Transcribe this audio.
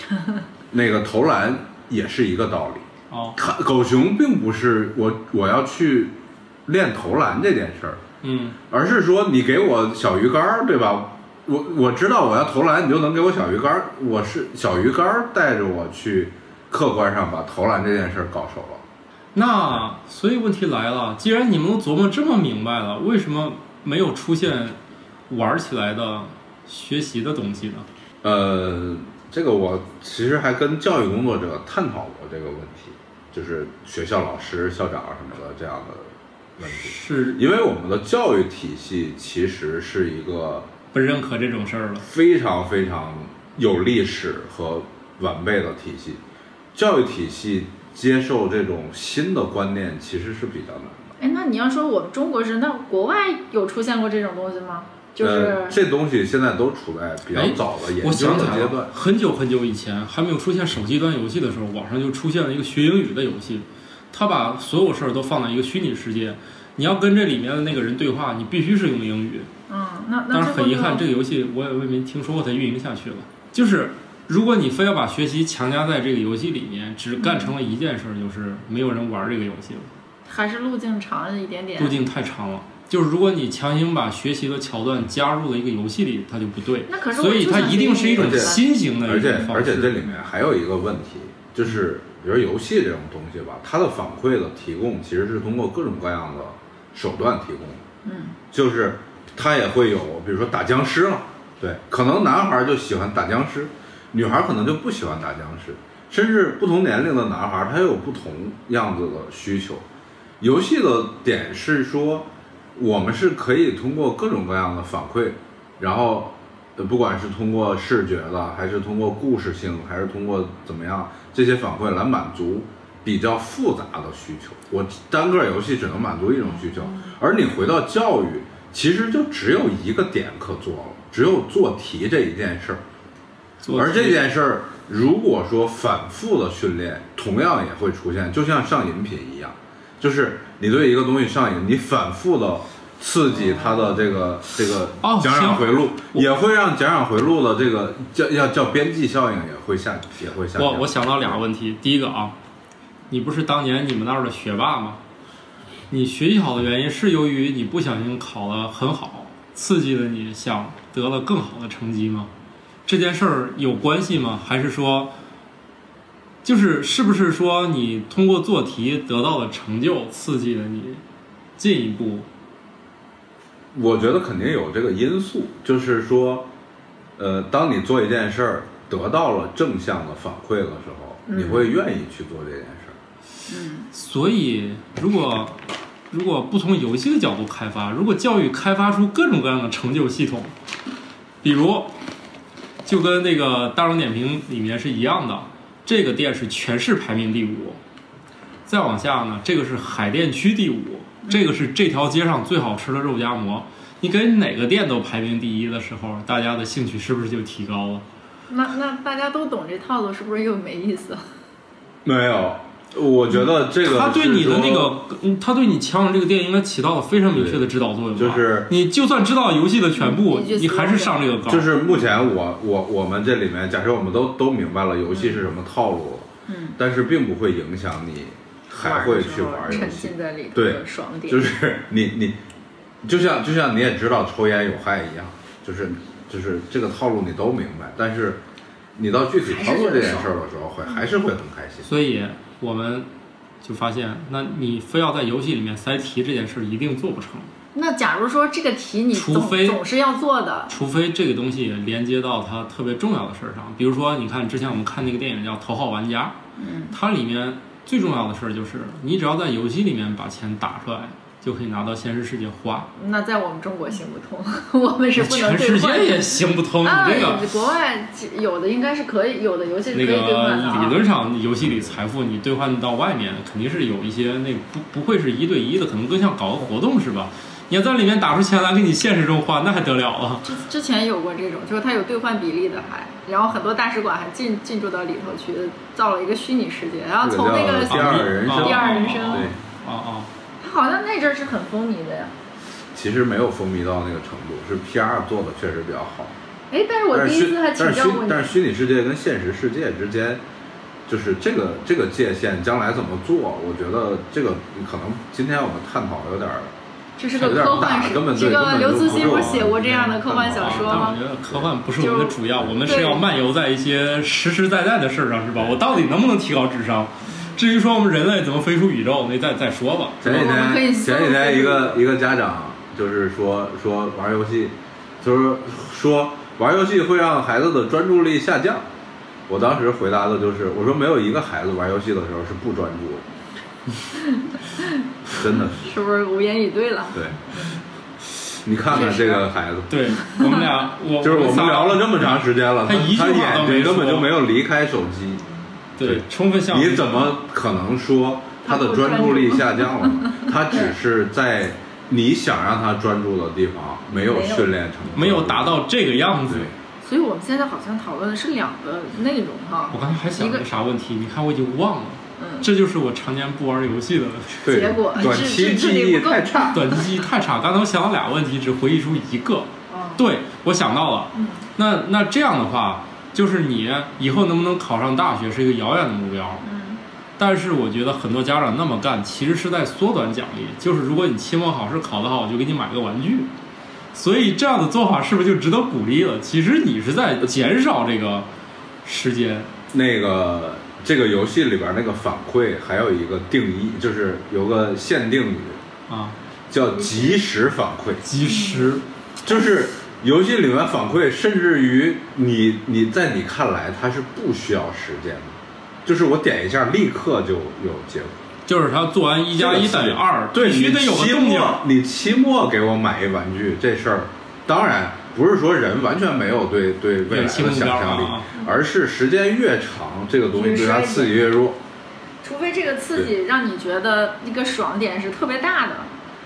那个投篮也是一个道理。哦，看狗熊并不是我我要去练投篮这件事儿，嗯，而是说你给我小鱼干儿，对吧？我我知道我要投篮，你就能给我小鱼干儿。我是小鱼干儿带着我去客观上把投篮这件事儿搞熟了。那所以问题来了，既然你们都琢磨这么明白了，为什么没有出现玩起来的学习的东西呢？呃，这个我其实还跟教育工作者探讨过这个问题，就是学校老师、校长什么的这样的问题。是因为我们的教育体系其实是一个不认可这种事儿了。非常非常有历史和完备的体系，教育体系接受这种新的观念其实是比较难的。哎，那你要说我们中国是，那国外有出现过这种东西吗？就是、呃、这东西现在都处在比较哎早的研我究想起的来阶段了，。很久很久以前还没有出现手机端游戏的时候，网上就出现了一个学英语的游戏，它把所有事儿都放在一个虚拟世界，你要跟这里面的那个人对话，你必须是用英语。嗯，那那但最是后很遗憾，就这个游戏我也我也没听说过它运营下去了。就是如果你非要把学习强加在这个游戏里面，只干成了一件事儿，就是没有人玩这个游戏了。还是路径长了一点点路。径太长了。就是如果你强行把学习的桥段加入了一个游戏里，它就不对。那可是我所以它一定是一种而且新型的而一种且方式。而且这里面还有一个问题，就是比如游戏这种东西吧，它的反馈的提供其实是通过各种各样的手段提供的，嗯，就是他也会有，比如说打僵尸了，对，可能男孩就喜欢打僵尸，女孩可能就不喜欢打僵尸，甚至不同年龄的男孩他有不同样子的需求。游戏的点是说，我们是可以通过各种各样的反馈，然后呃不管是通过视觉的，还是通过故事性，还是通过怎么样这些反馈来满足比较复杂的需求。我单个游戏只能满足一种需求，而你回到教育，其实就只有一个点可做了，只有做题这一件事儿。做而这件事儿，如果说反复的训练，同样也会出现，就像上瘾品一样，就是你对一个东西上瘾，你反复的刺激它的这个这个哦奖赏行回路，我也会让奖赏回路的这个叫要叫边际效应也会下也会下降。我我想到两个问题，第一个啊，你不是当年你们那儿的学霸吗？你学习好的原因是由于你不小心考得很好，刺激了你想得了更好的成绩吗？这件事儿有关系吗？还是说，就是是不是说你通过做题得到的成就刺激了你进一步？我觉得肯定有这个因素，就是说，呃，当你做一件事儿得到了正向的反馈的时候，嗯你会愿意去做这件事儿。所以，如果如果不从游戏的角度开发，如果教育开发出各种各样的成就系统，比如就跟那个大众点评里面是一样的，这个店是全市排名第五，再往下呢，这个是海淀区第五，这个是这条街上最好吃的肉夹馍。你给哪个店都排名第一的时候，大家的兴趣是不是就提高了？那那大家都懂这套路，是不是又没意思了？没有，我觉得这个他对你的是那说个，嗯他对你强吻这个电影应该起到了非常明确的指导作用吧。就是你就算知道游戏的全部嗯，你去你还是上这个岗。就是目前我我我们这里面，假设我们都都明白了游戏是什么套路，嗯，但是并不会影响你还会去玩游沉戏浸，在里头对的爽点，就是你你就像就像你也知道抽烟有害一样，就是就是这个套路你都明白，但是你到具体操作这件事儿的时候，会还是会很开心。所以我们就发现，那你非要在游戏里面塞题这件事，一定做不成，那假如说这个题你除总非总是要做的，除非这个东西连接到它特别重要的事儿上。比如说，你看之前我们看那个电影叫《头号玩家》，嗯，它里面最重要的事儿就是，你只要在游戏里面把钱打出来，就可以拿到现实世界花。那在我们中国行不通， 我们是不能全兑世换界也的。行不通，啊你这个。，国外有的应该是可以，有的游戏是可那以兑换的个理啊。论上，游戏里财富你兑换到外面，肯定是有一些那不不会是一对一的，可能更像搞个活动是吧？你要在里面打出钱来给你现实中花，那还得了啊？之之前有过这种，就是它有兑换比例的还，然后很多大使馆还进进驻到里头去，造了一个虚拟世界，然后从那这个个叫第二人啊生，第二人生对，啊啊！它好像那阵儿是很风靡的呀。其实没有风靡到那个程度，是 PR 做的确实比较好。哎，但是我但第是一虚次还但请是教虚过你但，是虚拟世界跟现实世界之间，就是这个这个界限将来怎么做？我觉得这个可能今天我们探讨有点儿这是有个点科幻大史根本，这对根个本刘就慈不欣是不是我写过们这样能的科幻看小到说的啊但吗我？觉得科幻不是我们的主要，我们对是要漫游在一些实实在在的事儿上是吧？我到底能不能提高智商？至于说我们人类怎么飞出宇宙，那再再说吧。前几我们可以天搜前几搜天这一个一个家长就是说说玩游戏，就是说玩游戏会让孩子的专注力下降。我当时回答的就是我说没有一个孩子玩游戏的时候是不专注的， 真的是是不是无言以对了？对。你看看这个孩子，对我们俩，我就是我仨们聊了这么长时间了，他他一句话眼都没睛根本说就没有离开手机，对，充分像你怎么可能说他的专注力下降了？ 他只是在你想让他专注的地方没有训练成，没有达到这个样子？对，所以我们现在好像讨论的是两个内容哈我。刚才还想一个个啥问题，你看我已经忘了，嗯，这就是我常年不玩游戏的 问题，对结果短智期智智记力忆不够太差。短期记忆太差。刚才我想到俩问题，只回忆出一个。哦，对，我想到了，嗯那那这样的话，就是你以后能不能考上大学是一个遥远的目标，嗯，但是我觉得很多家长那么干，其实是在缩短奖励，就是如果你期末考试考得好，我就给你买个玩具。所以这样的做法是不是就值得鼓励了？其实你是在减少这个时间。那个这个游戏里边那个反馈还有一个定义，就是有个限定语，啊，叫及时反馈，及时，就是游戏里面反馈，甚至于你你在你看来它是不需要时间的，就是我点一下立刻就有结果。就是他做完一加一等于二，对，必须得有个你期动静。末你期末给我买一玩具这事儿，当然不是说人完全没有对对未来的有新目想标啊象力，而是时间越长，这个东西对越衰它减刺激越弱。除非这个刺激让你觉得一个爽点是特别大的，